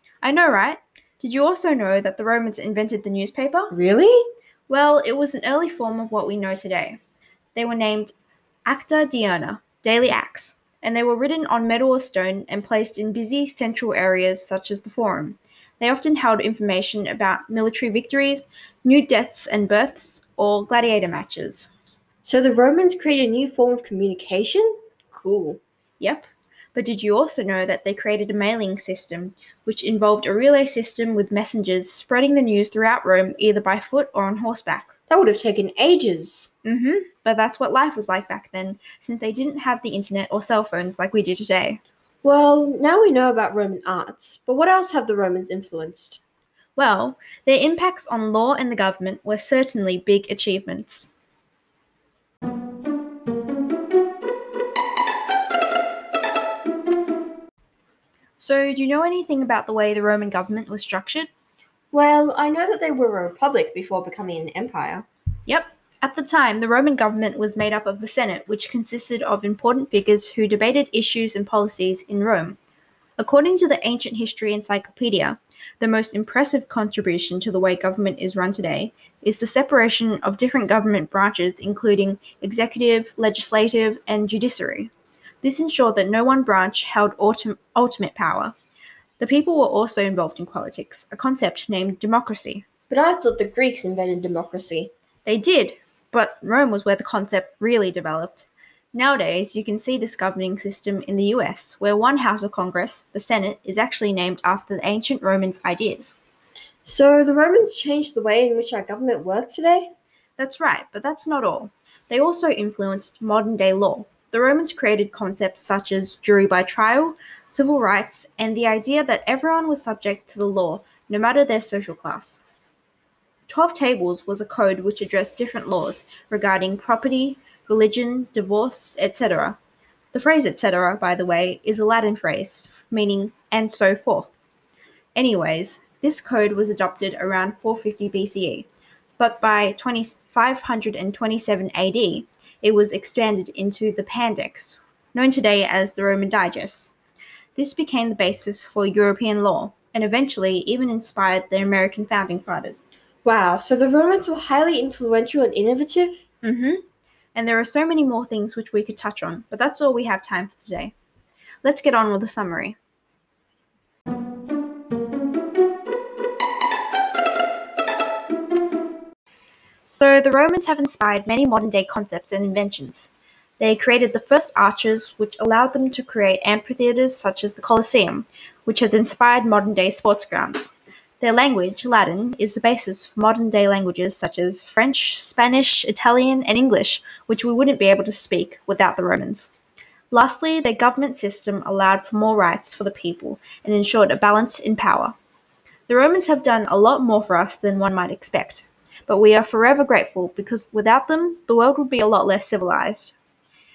I know, right? Did you also know that the Romans invented the newspaper? Really? Well, it was an early form of what we know today. They were named Acta Diurna, daily acts, and they were written on metal or stone and placed in busy central areas such as the Forum. They often held information about military victories, new deaths and births, or gladiator matches. So the Romans created a new form of communication? Cool. Yep. But did you also know that they created a mailing system, which involved a relay system with messengers spreading the news throughout Rome either by foot or on horseback? That would have taken ages. Mm hmm. But that's what life was like back then, since they didn't have the internet or cell phones like we do today. Well, now we know about Roman arts, but what else have the Romans influenced? Well, their impacts on law and the government were certainly big achievements. So, do you know anything about the way the Roman government was structured? Well, I know that they were a republic before becoming an empire. Yep. At the time, the Roman government was made up of the Senate, which consisted of important figures who debated issues and policies in Rome. According to the Ancient History Encyclopedia, the most impressive contribution to the way government is run today is the separation of different government branches, including executive, legislative, and judiciary. This ensured that no one branch held ultim- ultimate power. The people were also involved in politics, a concept named democracy. But I thought the Greeks invented democracy. They did, but Rome was where the concept really developed. Nowadays, you can see this governing system in the US, where one house of Congress, the Senate, is actually named after the ancient Romans' ideas. So the Romans changed the way in which our government works today? That's right, but that's not all. They also influenced modern day law. The Romans created concepts such as jury by trial, civil rights, and the idea that everyone was subject to the law, no matter their social class. Twelve Tables was a code which addressed different laws regarding property, religion, divorce, etc. The phrase etc., by the way, is a Latin phrase meaning and so forth. Anyways, this code was adopted around 450 BCE, but by 2527 AD, it was expanded into the Pandects, known today as the Roman Digest. This became the basis for European law and eventually even inspired the American founding fathers. Wow, so the Romans were highly influential and innovative? Mm-hmm. And there are so many more things which we could touch on, but that's all we have time for today. Let's get on with the summary. So, the Romans have inspired many modern day concepts and inventions. They created the first arches, which allowed them to create amphitheatres such as the Colosseum, which has inspired modern day sports grounds. Their language, Latin, is the basis for modern day languages such as French, Spanish, Italian, and English, which we wouldn't be able to speak without the Romans. Lastly, their government system allowed for more rights for the people and ensured a balance in power. The Romans have done a lot more for us than one might expect, but we are forever grateful because without them, the world would be a lot less civilized.